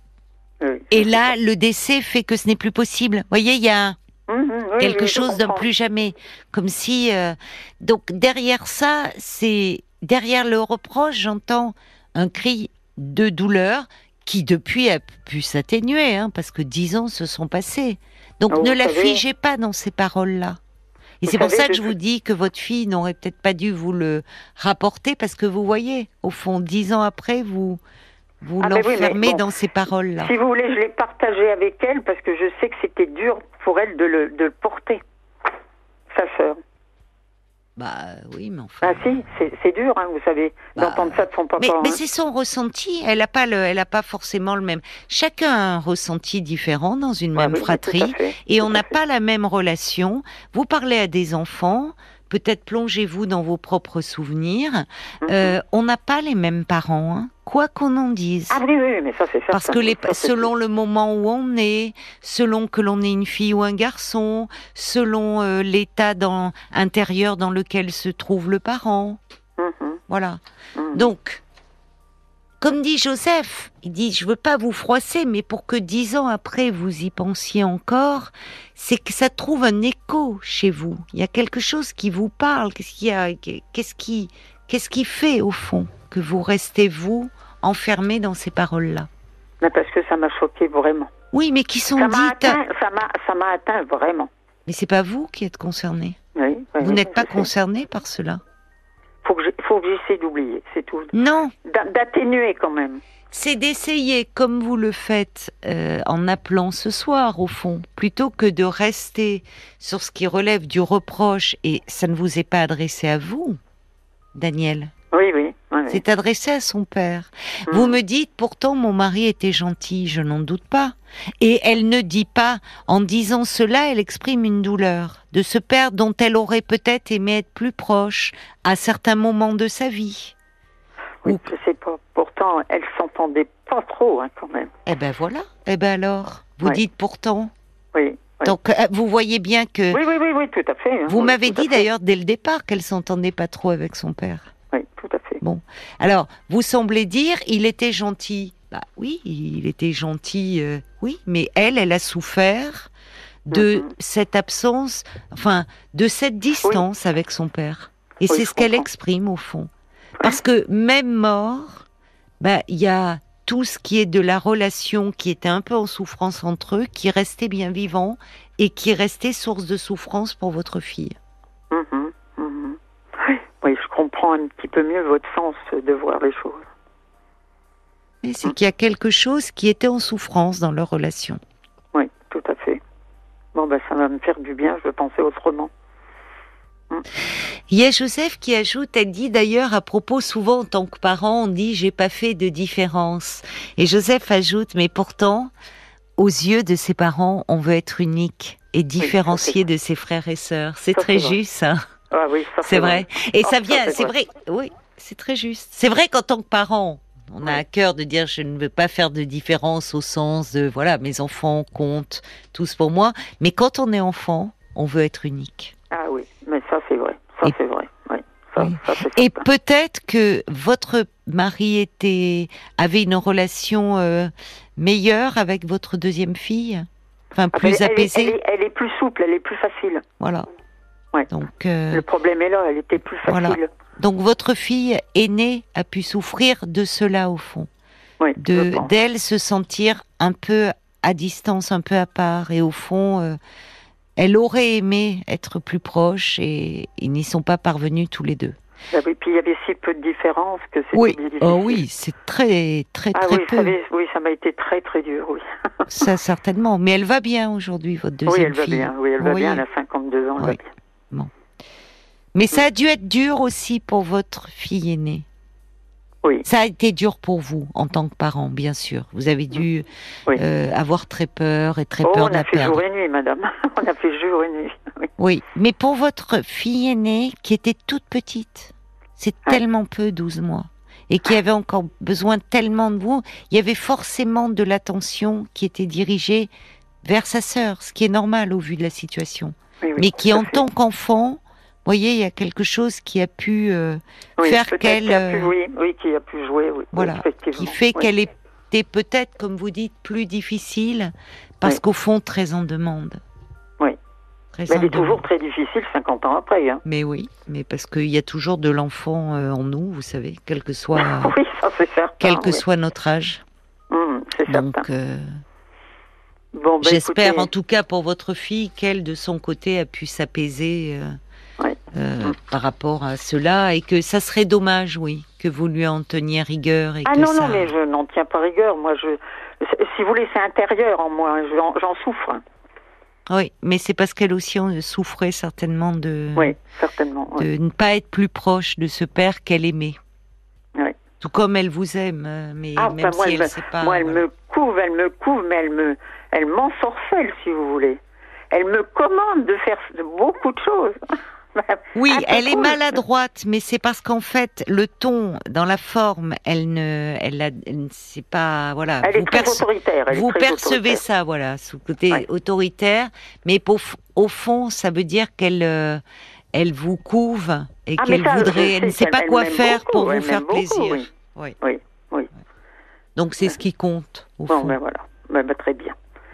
Oui, je Et sais là, le décès fait que ce n'est plus possible. Vous voyez, il y a un- pas. Mhm, oui, quelque oui, je chose d'un comprends. plus jamais. Comme si. euh, donc derrière ça, c'est. Derrière le reproche, j'entends un cri de douleur qui depuis a pu s'atténuer, hein, parce que dix ans se sont passés. Donc Ah, ne vous la savez- figez pas dans ces paroles-là. Et Vous c'est pour savez, ça que je je- vous dis que votre fille n'aurait peut-être pas dû vous le rapporter, parce que vous voyez, au fond, dix ans après, vous Vous Ah, mais oui, mais l'enfermez bon. dans ces paroles-là. Si vous voulez, je l'ai partagé avec elle parce que je sais que c'était dur pour elle de le, de le porter, sa sœur. Bah oui, mais enfin. Ah si, c'est- c'est dur, hein, vous savez, Bah, d'entendre ça de son papa. Mais, mais hein. c'est son ressenti. Elle n'a pas le, elle a pas forcément le même. Chacun a un ressenti différent dans une Ah même oui, tout à fratrie, fait, et tout on à n'a fait. pas la même relation. Vous parlez à des enfants. Peut-être plongez-vous dans vos propres souvenirs. Mhm. Euh, on n'a pas les mêmes parents, hein, quoi qu'on en dise. Ah oui, oui, oui, mais ça c'est ça. Parce que les, selon le moment où on est, selon que l'on est une fille ou un garçon, selon euh, l'état dans, intérieur dans lequel se trouve le parent, Mm-hmm, voilà. Donc, comme dit Joseph, il dit je veux pas vous froisser, mais pour que dix ans après vous y pensiez encore, c'est que ça trouve un écho chez vous. Il y a quelque chose qui vous parle. Qu'est-ce qui a, qu'est-ce qui, qu'est-ce qui fait au fond que vous restez vous enfermé dans ces paroles-là? Mais parce que ça m'a choqué vraiment. Oui, mais qui sont Ça m'a dites. atteint, ça m'a, ça m'a atteint vraiment. Mais c'est pas vous qui êtes concerné. Oui, oui, Vous oui, n'êtes pas je sais. concerné par cela. Faut que, j'ai- faut que j'essaie d'oublier, c'est tout. Non, D'a- D'atténuer quand même. c'est d'essayer, comme vous le faites euh, en appelant ce soir, au fond, plutôt que de rester sur ce qui relève du reproche. Et ça ne vous est pas adressé à vous, Daniel. Oui, oui. oui, oui. C'est adressé à son père. Mm. Vous me dites, pourtant, mon mari était gentil, je n'en doute pas. Et elle ne dit pas, en disant cela, elle exprime une douleur de ce père dont elle aurait peut-être aimé être plus proche à certains moments de sa vie. Oui, je sais pas. Pourtant, elle s'entendait pas trop hein, quand même. Eh ben voilà. Eh ben alors, vous Ouais. dites pourtant. Oui. oui. Donc, euh, vous voyez bien que. oui, oui, oui, oui, tout à fait. hein. Vous Oui, m'avez tout à dit fait. d'ailleurs dès le départ qu'elle s'entendait pas trop avec son père. Oui, tout à fait. Alors, vous semblez dire, il était gentil. Bah oui, il était gentil, euh, oui, mais elle, elle a souffert de Mhm. cette absence, enfin, de cette distance avec son père. Et Oui, c'est je ce qu'elle comprends. exprime au fond. Parce que même mort, bah, il y a tout ce qui est de la relation qui était un peu en souffrance entre eux, qui restait bien vivant et qui restait source de souffrance pour votre fille. Mhm, mhm. Oui, je comprends un petit peu mieux votre sens de voir les choses. Mais Mhm. C'est qu'il y a quelque chose qui était en souffrance dans leur relation. Oui, tout à fait. Bon, ben, ça va me faire du bien, je vais penser autrement. Il y a Joseph qui ajoute, elle dit d'ailleurs à propos souvent en tant que parent, on dit j'ai pas fait de différence. Et Joseph ajoute, mais pourtant, aux yeux de ses parents, on veut être unique et différencié de ses frères et sœurs. C'est Ça, très c'est vrai. juste, ça. Ah oui, ça C'est vrai. Et Oh, ça ça, vient, c'est c'est vrai. Oui, c'est très juste. C'est vrai qu'en tant que parent, on a Ouais. à cœur de dire je ne veux pas faire de différence au sens de voilà, mes enfants comptent tous pour moi. Mais quand on est enfant, on veut être unique. Ah oui, mais ça c'est vrai. Ça Et- c'est vrai. Oui. Ça, Oui. ça, c'est Et certain. peut-être que votre mari était avait une relation euh, meilleure avec votre deuxième fille, enfin Ah, ben, plus elle, est- apaisée, elle est, elle est plus souple, elle est plus facile. voilà. Ouais. Donc euh, Le problème est là, elle était plus facile. Voilà. donc votre fille aînée a pu souffrir de cela au fond, Oui, de je pense. d'elle se sentir un peu à distance, un peu à part, et au fond. euh, elle aurait aimé être plus proche et ils n'y sont pas parvenus tous les deux. Ah oui, puis il y avait si peu de différence que c'était Oui, difficile. oh oui, c'est très très Ah très oui, peu. ça avait- oui, ça m'a été très très dur, oui. Ça, certainement. Mais elle va bien aujourd'hui, votre deuxième oui, elle va fille. bien, oui, elle va Oui. bien, elle a 52 ans, elle Oui. va bien. Mais ça a dû être dur aussi pour votre fille aînée. Oui. Ça a été dur pour vous en tant que parent, bien sûr. Vous avez dû Oui. euh, avoir très peur et très Oh, peur on de la a fait perdre. jour et nuit, madame. On a fait jour et nuit. Oui, Oui, mais pour votre fille aînée qui était toute petite, c'est Ouais. tellement peu, 12 mois, et qui avait encore besoin tellement de vous, il y avait forcément de l'attention qui était dirigée vers sa sœur, ce qui est normal au vu de la situation. oui, oui, mais qui tout à en fait. tant qu'enfant, voyez, il y a quelque chose qui a pu, euh, Oui, faire peut-être qu'elle, qu'il a pu euh, jouer, oui, qui a pu jouer, oui. voilà, effectivement. qui fait Oui. qu'elle était peut-être, comme vous dites, plus difficile, parce Oui. qu'au fond, très en demande. Oui. Très Mais en elle est toujours demande. très difficile 50 ans après. Hein. Mais oui, mais parce qu'il y a toujours de l'enfant euh, en nous, vous savez, quel que soit, oui, ça c'est certain. quel que oui. soit notre âge. Hum, c'est certain. Donc, euh, Bon, ben, j'espère écoutez, en tout cas pour votre fille qu'elle, de son côté, a pu s'apaiser euh, Ouais. Mm. euh, par rapport à cela et que ça serait dommage, oui, que vous lui en teniez rigueur. Et Ah que non, ça... non, mais je n'en tiens pas rigueur. Moi, je, si vous voulez, c'est intérieur en moi. J'en j'en souffre. hein. Oui, mais c'est parce qu'elle aussi en souffrait certainement de, Oui, certainement. oui. Hum. de ne pas être plus proche de ce père qu'elle aimait. Oui. Tout comme elle vous aime, euh, mais Ah, même enfin, moi, si elle elle ne me- sait pas. Moi, elle voilà. me couve, elle me couve, mais elle me, elle m'ensorcelle, si vous voulez. Elle me commande de faire de- beaucoup de choses. Oui, un peu elle est Ah, cool. maladroite, mais c'est parce qu'en fait, le ton, dans la forme, elle ne, elle, a- elle ne sait pas, voilà. Elle est Ah, vous très perce- autoritaire. Elle est vous très percevez autoritaire. ça, voilà, sous côté Ouais. autoritaire, mais au, f- au fond, ça veut dire qu'elle, euh, elle vous couve et Ah, mais qu'elle ça, je voudrait, sais elle ne sait qu'elle- pas elle quoi m'aime faire beaucoup, pour vous elle faire m'aime beaucoup, plaisir. oui. Oui. Oui, oui. Donc c'est ce qui compte au Bon, fond. ben voilà. Ben, ben, très bien.